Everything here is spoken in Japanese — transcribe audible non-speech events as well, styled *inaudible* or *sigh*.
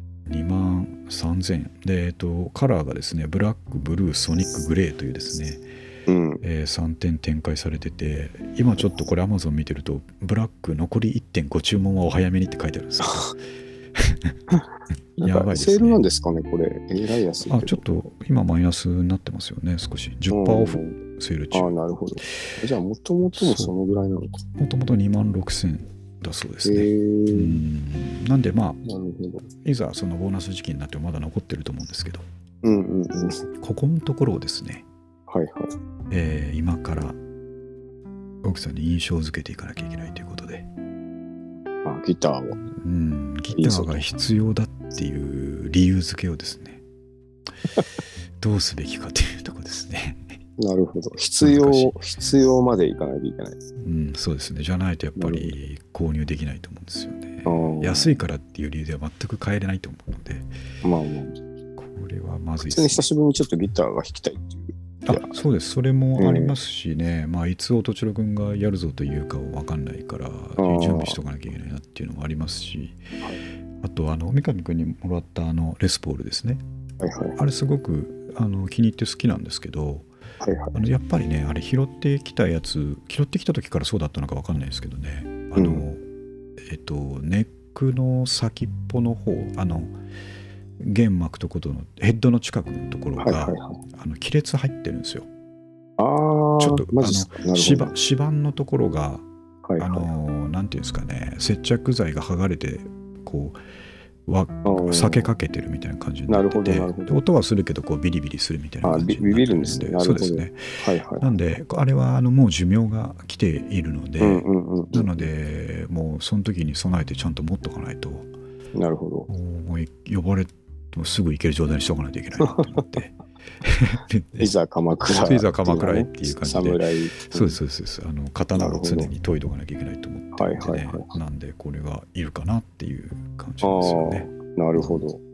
い、2万3000円で、えっと、カラーがですねブラックブルーソニックグレーというですねうん。え3点展開されてて今ちょっとこれ Amazon 見てるとブラック残り1.5注文はお早めにって書いてあるんですなんやかばいですねセールなんですかね、これ。えらい安けいけどど。あちょっと今マイナスになってますよね少し10%オうフんセールあ中あ、なるほど。じゃあ、もともともそのぐらいなのか。もともと2万6000だそうですへね、えうんなんでまあなるほど。いざそのボーナス時期になってもまだ残ってると思うんですけどうんうんうん。ここのところをですね、はいはい。えー今から奥さんに印象づけていかなきゃいけないということであギターを。うん、ギターが必要だっていう理由付けをですね、どうすべきかというとこですね。なるほど。必要難しい、必要までいかないといけない。うん、そうですね。じゃないとやっぱり購入できないと思うんですよね。ああ安いからっていう理由では全く買えれないと思うので、まあまあ、これはまずいで普通にす久ね。しぶりにちょっとギターが弾きたいっていう。あいやそうです、それもありますしね、まあ、いつ音千代君がやるぞというか分かんないから、準備しとかなきゃいけないなっていうのもありますし、あと、あの三上君にもらったあのレスポールですね、はいはい。あれ、すごくあの気に入って好きなんですけど、はいはい。あのやっぱりね、あれ、拾ってきたやつ、拾ってきた時からそうだったのか分かんないですけどね、あの、うえっと、ネックの先っぽの方あの弦膜とことのヘッドの近くのところが、はいはいはい。あの亀裂入ってるんですよ。ああ、ちょっとマジっすか。なるほ芝ど。指板のところが、はいあはのーなんていうんですかね接着剤が剥がれてこうわい。裂けかかけてるみたいな感じになっててなるほどなるほどで音はするけどこうビリビリするみたいな感じあになビってビビるんですねなるそほうどですねはいはい。なんであれはあのもう寿命が来ているので、うんうんうん。なのでもうその時に備えてちゃんと持っとかないとなるほど。もうい呼ばれてもすぐ行ける状態にしておかないといけないなと思って *laughs* でいざ鎌倉。いざ鎌倉へっていう感じで侍。そうですそうですそうですあの刀なるをほ常どに研いとかなきゃいけないと思ってるんで、ねはいはいはなんでこれがいるかなっていう感じあなんですよね。あ、なるほど。